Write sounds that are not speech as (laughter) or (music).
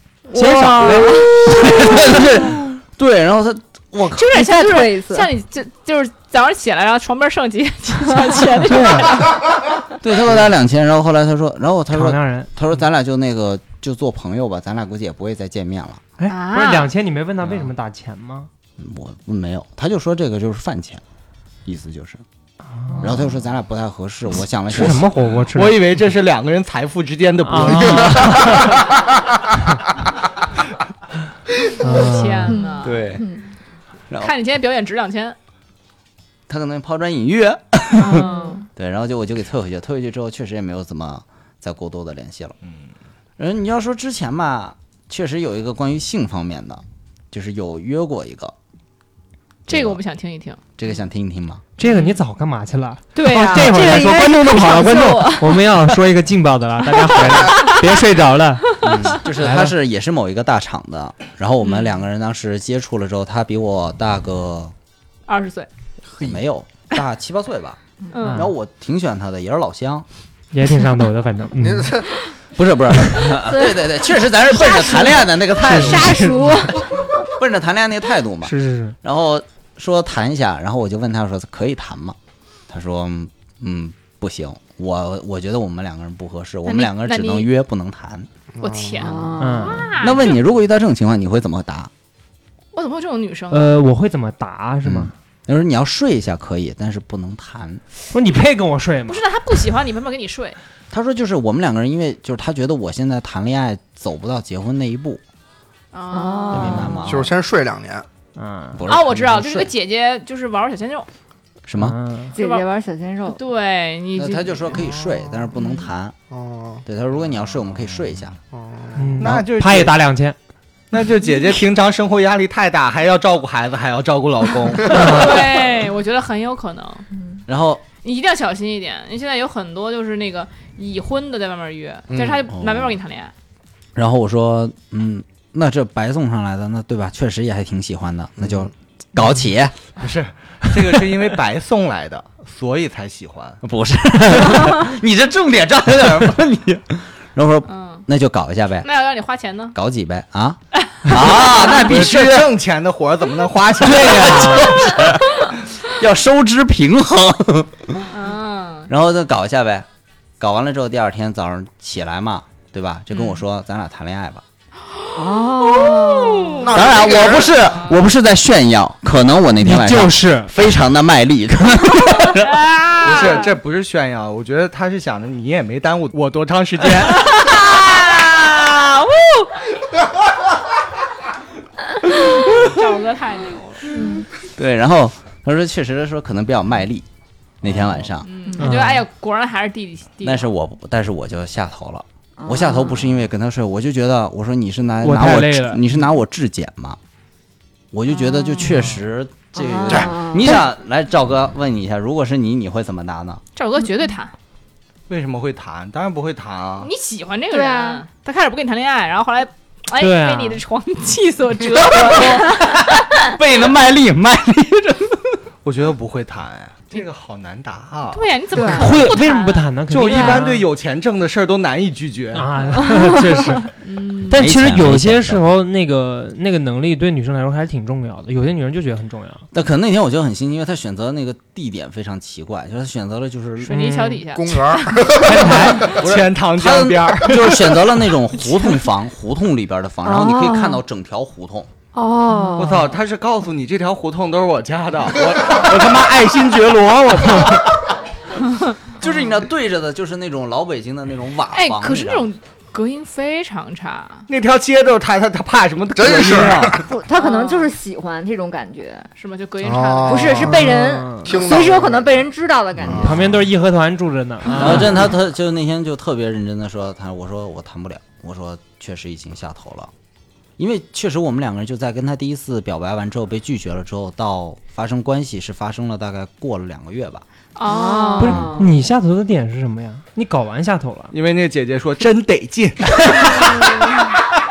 减 (laughs) 少了对，然后他我靠，这有点像再就是退一哦次，像你这就是早上起来，然后床边剩几几角钱那种。对他给我打两千，然后后来他说，然后他敞说亮人。他说咱俩就那个就做朋友吧，咱俩估计也不会再见面了。哎，啊不是两千，你没问他为啊什么打钱吗？我没有，他就说这个就是饭钱，意思就是，然后他就说咱俩不太合适，我想了吃想什，么火锅吃的？我以为这是两个人财富之间 (laughs) 的博弈。啊！嗯啊天哪！(laughs) (laughs) 对，然后看你今天表演值两 (laughs) 千，他可能抛砖引玉，嗯，对，然后就我就给退回去，退回去之后确实也没有怎么再过多的联系了。嗯，然后你要说之前吧，确实有一个关于性方面的，就是有约过一个，这个我们想听一哦听。这个想听一听吗？这个你早干嘛去了？对啊呀、哦这会儿再说，观众弄好了，观众，我们要说一个劲爆的 (laughs) 了，大家回来，别睡着了。就是来他吧是也是某一个大厂的，然后我们两个人当时接触了之后，他比我大个二十岁，没有大七八岁吧，嗯然后我挺喜欢他的，也是老乡。也挺上头的，反正。嗯您这不是不是， (laughs) 对对对，确实咱是奔着谈恋爱的那个态度，杀熟， (laughs) 奔着谈恋爱那个态度嘛。是是是，然后说谈一下，然后我就问他说可以谈吗？他说嗯不行，我我觉得我们两个人不合适，我们你两个人只那能你约不能谈。我天啊！嗯，那问你，如果遇到这种情况，你会怎么答？我怎么会有这种女生？呃，我会怎么答是吗？他嗯说你要睡一下可以，但是不能谈。我说你配跟我睡不吗是，？那她不喜欢你，为什么跟你睡？他说就是我们两个人，因为就是他觉得我现在谈恋爱走不到结婚那一步，哦你明白吗？就是先睡两年，嗯，不是啊，我知道，不就是是个姐姐，就是玩玩小鲜肉。什么？嗯姐姐玩小鲜肉，对你哦那，他就说可以睡，但是不能谈。哦对，他说如果你要睡，我们可以睡一下。哦，嗯那就是他也打两千，那就姐姐平常生活压力太 (laughs) 大，还要照顾孩子，还要照顾老公。对，我觉得很有可能。然后你一定要小心一点。因为现在有很多就是那个已婚的在外面约，但是他就哦没办法跟你谈恋爱。然后我说，嗯，那这白送上来的，那对吧？确实也还挺喜欢的，那就搞起，不是，这个是因为白送来的，所以才喜欢。不是？你这重点抓有点儿 (laughs) 吧你？然后我说嗯，那就搞一下呗，那要让你花钱呢？搞几呗啊啊，那必须不是这挣钱的活儿怎么能花钱？对呀、要收支平衡。 (laughs) 嗯，然后再搞一下呗。搞完了之后，第二天早上起来嘛，对吧？就跟我说、咱俩谈恋爱吧。哦，那当然，啊这个我人不是我不是在炫耀，可能我那你天晚上 (laughs) 就是非常的卖力，可能不是，啊这不是炫耀，我觉得他是想着你也没耽误我多长时间。啊，呜！ (laughs) 赵哥太牛了，对。然后他说，确实说可能比较卖力，那天晚上。嗯，我觉得哎呀，果然还是弟弟弟但弟。是我不但是我就下头了。哦哦我下头不是因为跟他睡，我就觉得我说你是拿我拿太我累质了你是拿我质检吗？我就觉得就确实这个有点哦啊你想来赵哥问你一下，如果是你，你会怎么拿呢？赵哥绝对谈，为什么会谈？当然不会谈啊。你喜欢这个对人，啊他开始不跟你谈恋爱，然后后来。哎，对啊被你的床气所 (laughs) 折服。啊为了卖力卖力，我觉得不会谈，哎，这个好难答啊。哎对呀，你怎么对可能会不为什么不谈？嗯谈呢？肯定就一啊般对有钱挣的事儿都难以拒绝。啊， (laughs) (laughs) 确实。嗯但其实没钱有没些钱时候，那个那个能力对女生来说还是挺重要的。有些女人就觉得很重要。但可能那天我就很心惊，因为他选择那个地点非常奇怪，就是他选择了就是水泥桥底下，嗯公园儿，钱塘江边儿， (laughs) 就是选择了那种胡同房，胡同里边的哦房，然后你可以看到整条胡同。哦，我操！他是告诉你这条胡同都是我家的，我我他妈爱新觉罗，我操！就是你知道对着的，就是那种老北京的那种瓦房。哎，可是你那知道吗种隔音非常差，那条街都是他，他他怕什么隔音啊？真是不他可能就是喜欢这种感觉，是吗？就隔音差哦不是是被人嗯听到随时有可能被人知道的感觉。旁边都是义和团住着呢。然后啊，真的他他就那天就特别认真的说，他我说我谈不了，我说确实已经下头了，因为确实我们两个人就在跟他第一次表白完之后被拒绝了之后，到发生关系是发生了大概过了两个月吧。哦，不是哦你下头的点是什么呀？你搞完下头了，因为那姐姐说真得劲，